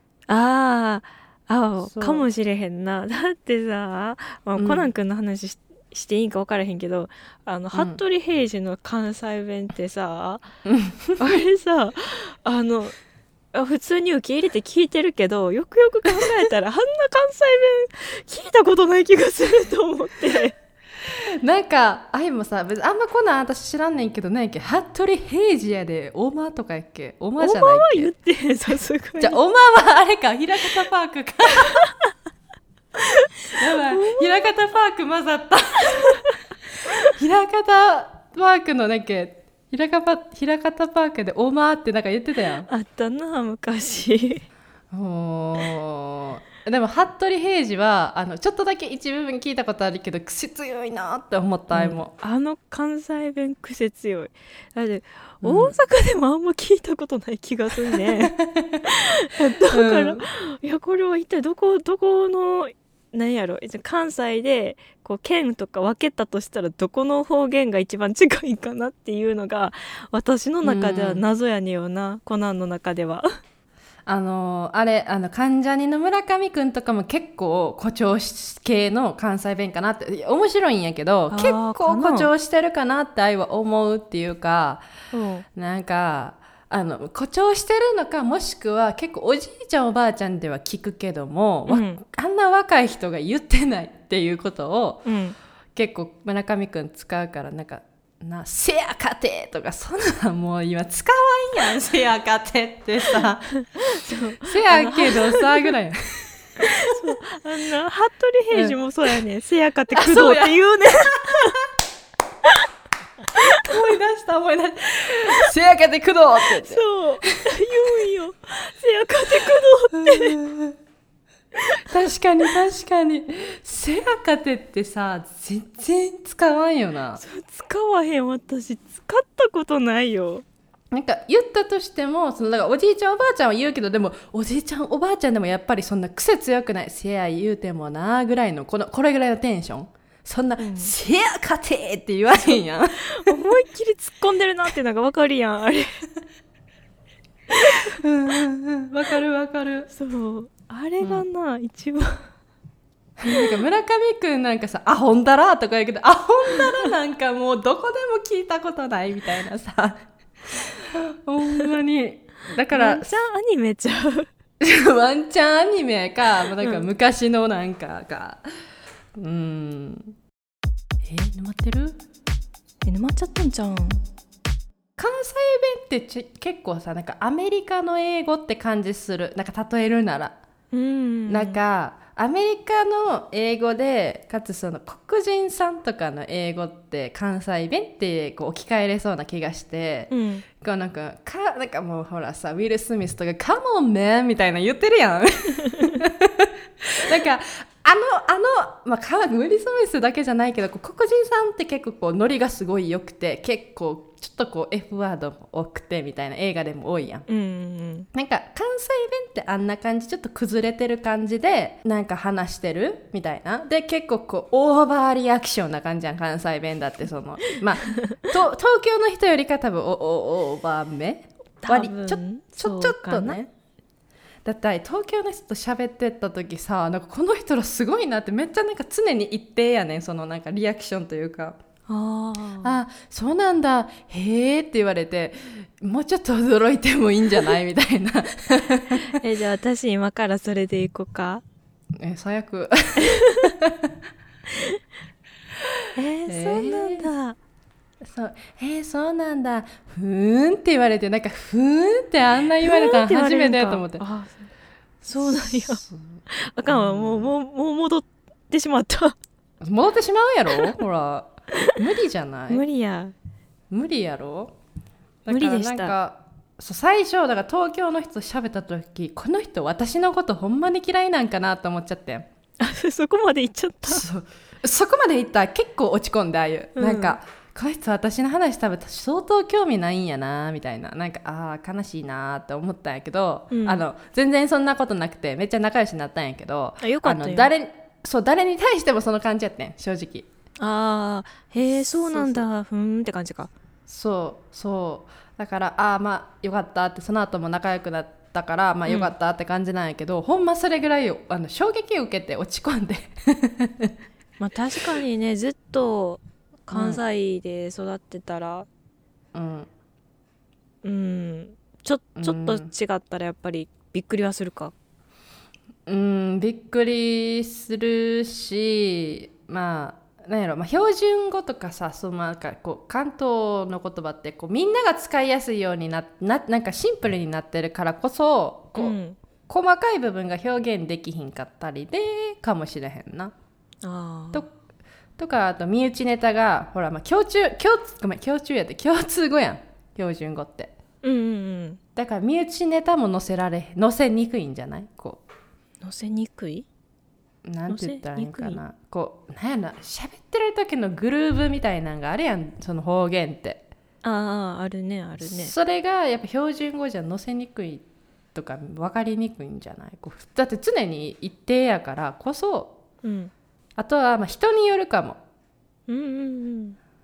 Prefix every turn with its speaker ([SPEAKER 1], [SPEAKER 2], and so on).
[SPEAKER 1] あ
[SPEAKER 2] そ
[SPEAKER 1] あ、ああ、
[SPEAKER 2] う
[SPEAKER 1] かもしれへんな。 だってさ、まあ
[SPEAKER 2] うん
[SPEAKER 1] コナン君の話ししていいんか分からへんけど、あの、服部平次の関西弁ってさ、あれさ、あの、あ普通に受け入れて聞いてるけど、よくよく考え たら、あんな関西弁聞いたことない気がすると思って。
[SPEAKER 2] なんかあいもさ別にあんまこんなん私知らんねんけどなんやっけ服部平次やでオーマーとかやっけオーマーじゃ
[SPEAKER 1] お
[SPEAKER 2] な
[SPEAKER 1] 前
[SPEAKER 2] い
[SPEAKER 1] は
[SPEAKER 2] っ
[SPEAKER 1] 言っ
[SPEAKER 2] け
[SPEAKER 1] てへん、さすが に。
[SPEAKER 2] じゃあオーマーはあれか平方パークか やばい平方パーク混ざった 平方パークのなんか平方平方パークで「おま」ってなんか言ってたやん
[SPEAKER 1] あったな、昔。
[SPEAKER 2] おーでも服部平次はあのちょっとだけ一部分聞いたことあるけど癖強いなって思ったあいも、
[SPEAKER 1] うんあの関西弁癖強いだって
[SPEAKER 2] うん
[SPEAKER 1] 大阪でもあんま聞いたことない気がする ね、 だから、
[SPEAKER 2] うん
[SPEAKER 1] いやこれは一体どこどこの何やろ関西でこう県とか分けたとしたらどこの方言が一番近いかなっていうのが私の中では謎やねんよな、コナンの中では
[SPEAKER 2] あのーあれあの関ジャニの村上くんとかも結構誇張し系の関西弁かなっていや面白いんやけど
[SPEAKER 1] あー
[SPEAKER 2] 結構
[SPEAKER 1] かな
[SPEAKER 2] 誇張してるかなって愛は思うっていうか
[SPEAKER 1] うん
[SPEAKER 2] なんかあの誇張してるのかもしくは結構おじいちゃんおばあちゃんでは聞くけども、わ
[SPEAKER 1] うん
[SPEAKER 2] あんな若い人が言ってないっていうことを
[SPEAKER 1] うん
[SPEAKER 2] 結構村上くん使うからなんか「なせやかて」とかそんなんもう今使わ んやん「せやかて」ってさ「せやけどさ」ぐらい
[SPEAKER 1] あんな服部平次もそうやね、ん、せやかって工藤
[SPEAKER 2] あそう
[SPEAKER 1] っ
[SPEAKER 2] や
[SPEAKER 1] て言うねん
[SPEAKER 2] 思い出した思い出した「せやかて工藤」って
[SPEAKER 1] そう。言うんよ。せやかてくのって。
[SPEAKER 2] 言って。確かに確かに「せやかて」ってさ全然使わんよな
[SPEAKER 1] 使わへん私。使ったことないよ。
[SPEAKER 2] なんか言ったとしてもそのだからおじいちゃんおばあちゃんは言うけどでもおじいちゃんおばあちゃんでもやっぱりそんな癖強くない「せや言うてもな」ぐらいのこのこれぐらいのテンションそんな「
[SPEAKER 1] ん
[SPEAKER 2] せやかて」って言わへんやん
[SPEAKER 1] 思いっきり突っ込んでるなってのがわかるやん、あれ。
[SPEAKER 2] わかるわかる
[SPEAKER 1] そう。あれがな、一番。
[SPEAKER 2] なんか村上くんなんかさ「アホンダラ」とか言うけど「アホンダラ」なんかもうどこでも聞いたことないみたいなさ ほんまにだか
[SPEAKER 1] ワ
[SPEAKER 2] ら
[SPEAKER 1] ンチャンアニメちゃ う。
[SPEAKER 2] ワンチャンアニメか、まあ、なんか
[SPEAKER 1] うん
[SPEAKER 2] 昔のなんかか。うーん。え、沼ってる
[SPEAKER 1] え、沼っちゃったんじゃん。
[SPEAKER 2] 関西弁ってち結構さ、なんかアメリカの英語って感じする。なんか例えるなら。
[SPEAKER 1] うん。
[SPEAKER 2] なんか、アメリカの英語で、かつその黒人さんとかの英語って関西弁ってこう置き換えれそうな気がして、
[SPEAKER 1] うん。
[SPEAKER 2] こうなんか、か、なんかもうほらさ、ウィ ル・スミスとか、カモンメンみたいな言ってるやん。なんか、あのあの、まあ、か無理そうですだけじゃないけどこう黒人さんって結構こうノリがすごい良くて結構ちょっとこう F ワードも多くてみたいな映画でも多いやん。
[SPEAKER 1] うんうん
[SPEAKER 2] なんか関西弁ってあんな感じちょっと崩れてる感じでなんか話してるみたいなで結構こうオーバーリアクションな感じじゃん関西弁だってそ のまあと東京の人よりか多分おおオーバーめ割
[SPEAKER 1] 多分
[SPEAKER 2] ちょち
[SPEAKER 1] そ
[SPEAKER 2] ょ
[SPEAKER 1] う
[SPEAKER 2] ちょっと
[SPEAKER 1] かな
[SPEAKER 2] ねだって東京の人と喋ってった時さなんかこの人らすごいなってめっちゃなんか常に一定やねんそのなんかリアクションというか。
[SPEAKER 1] あー
[SPEAKER 2] あそうなんだへえって言われてもうちょっと驚いてもいいんじゃないみたいな
[SPEAKER 1] えじゃあ私今からそれでいこうか
[SPEAKER 2] え最悪
[SPEAKER 1] えー
[SPEAKER 2] えー
[SPEAKER 1] そうなんだ
[SPEAKER 2] そうへえそうなんだふーんって言われてなんかふーんってあんな言われたの初めてやと思って
[SPEAKER 1] あそうなんや
[SPEAKER 2] そう
[SPEAKER 1] あかんわもうもうもう戻ってしまった
[SPEAKER 2] 戻ってしまうやろほら無理じゃない
[SPEAKER 1] 無理や
[SPEAKER 2] 無理やろ
[SPEAKER 1] 無理でした
[SPEAKER 2] だからなんかそう最初だから東京の人と喋った時この人私のことほんまに嫌いなんかなと思っちゃってん
[SPEAKER 1] あそこまで行っちゃった
[SPEAKER 2] そうそこまでいったら結構落ち込んでああいう、
[SPEAKER 1] うん
[SPEAKER 2] なんかこいつ私の話多分相当興味ないんやなみたいななんかああ悲しいなって思ったんやけど、
[SPEAKER 1] うん
[SPEAKER 2] あの全然そんなことなくてめっちゃ仲良しになったんやけど
[SPEAKER 1] あよかったよ
[SPEAKER 2] あの誰そう誰に対してもその感じやってん正直
[SPEAKER 1] あーへえそうなんだふーんって感じか
[SPEAKER 2] そうそうだからああまあよかったってその後も仲良くなったからまあよかったって感じなんやけど、ほんまそれぐらいよあの衝撃を受けて落ち込んで
[SPEAKER 1] まあ確かにねずっと関西で育ってたら
[SPEAKER 2] うん
[SPEAKER 1] うん、ちょちょっと
[SPEAKER 2] うん
[SPEAKER 1] 違ったらやっぱりびっくりはするか
[SPEAKER 2] うんびっくりするしまあなんやろ、まあ、標準語とかさそのなんかこう関東の言葉ってこうみんなが使いやすいようになななんかシンプルになってるからこそこう、
[SPEAKER 1] ん、
[SPEAKER 2] 細かい部分が表現できひんかったりでかもしれへんな。
[SPEAKER 1] あー
[SPEAKER 2] ととかあと身内ネタがほら、まあ、共通共通ごめん共通やって共通語やん標準語って。
[SPEAKER 1] うんうん
[SPEAKER 2] だから身内ネタも載せられ載せにくいんじゃないこう
[SPEAKER 1] うん載せにくい
[SPEAKER 2] なんて言ったらいいんか
[SPEAKER 1] 乗せ
[SPEAKER 2] なこうなんやな喋ってる時のグルーヴみたいなんがあるやんその方言って、
[SPEAKER 1] あああるねあるね
[SPEAKER 2] それがやっぱ標準語じゃ載せにくいとか分かりにくいんじゃないこうだって常に一定やからこそ
[SPEAKER 1] うん
[SPEAKER 2] あとはまあ人によるかも、
[SPEAKER 1] うんうん